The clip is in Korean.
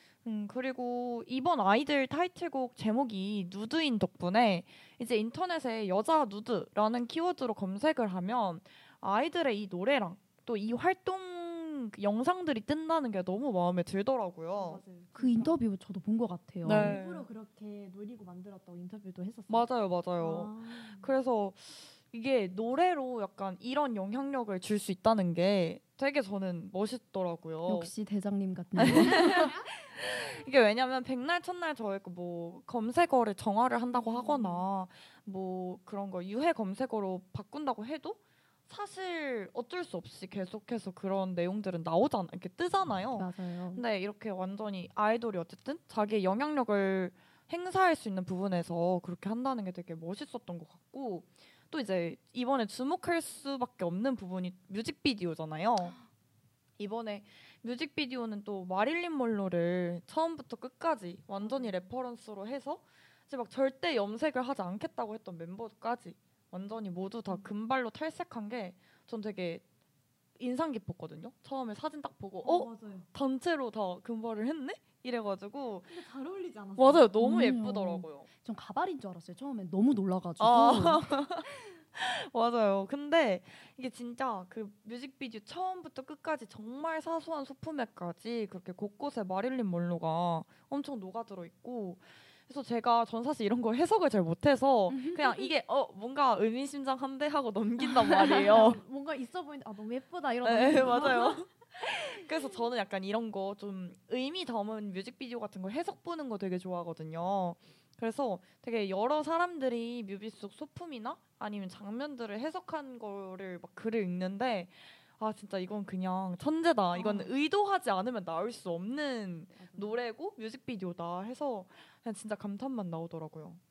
그리고 이번 아이들 타이틀곡 제목이 누드인 덕분에 이제 인터넷에 여자 누드라는 키워드로 검색을 하면 아이들의 이 노래랑 또 이 활동 영상들이 뜬다는 게 너무 마음에 들더라고요. 맞아요. 그 인터뷰 저도 본 것 같아요. 네. 일부러 그렇게 노리고 만들었다고 인터뷰도 했었어요. 맞아요, 맞아요. 아. 그래서 이게 노래로 약간 이런 영향력을 줄 수 있다는 게 되게 저는 멋있더라고요. 역시 대장님 같은 이게 왜냐면 백날 첫날 저희가 뭐 검색어를 정화를 한다고 하거나 뭐 그런 거 유해 검색어로 바꾼다고 해도 사실 어쩔 수 없이 계속해서 그런 내용들은 나오잖아 이렇게 뜨잖아요. 맞아요. 근데 이렇게 완전히 아이돌이 어쨌든 자기의 영향력을 행사할 수 있는 부분에서 그렇게 한다는 게 되게 멋있었던 것 같고 또 이제 이번에 주목할 수밖에 없는 부분이 뮤직비디오잖아요. 이번에 뮤직비디오는 또 마릴린 몰로를 처음부터 끝까지 완전히 레퍼런스로 해서 이제 막 절대 염색을 하지 않겠다고 했던 멤버까지 완전히 모두 다 금발로 탈색한 게 전 되게 인상 깊었거든요. 처음에 사진 딱 보고 어 맞아요. 단체로 다 금발을 했네? 이래가지고 근데 잘 어울리지 않았어요? 맞아요 너무 음. 예쁘더라고요. 전 가발인 줄 알았어요. 처음엔 너무 놀라가지고. 아. 맞아요. 근데 이게 진짜 그 뮤직비디오 처음부터 끝까지 정말 사소한 소품에까지 그렇게 곳곳에 마릴린 몰로가 엄청 녹아들어 있고 그래서 제가 전 사실 이런 거 해석을 잘 못해서 그냥 이게 어 뭔가 의미심장한데 하고 넘긴단 말이에요. 뭔가 있어 보이는데 아 너무 예쁘다 이런. 네, 맞아요. 그래서 저는 약간 이런 거 좀 의미 담은 뮤직비디오 같은 거 해석 보는 거 되게 좋아하거든요. 그래서 되게 여러 사람들이 뮤비 속 소품이나 아니면 장면들을 해석한 거를 막 글을 읽는데 아 진짜 이건 그냥 천재다. 이건 어. 의도하지 않으면 나올 수 없는 맞아요. 노래고 뮤직비디오다 해서 그냥 진짜 감탄만 나오더라고요.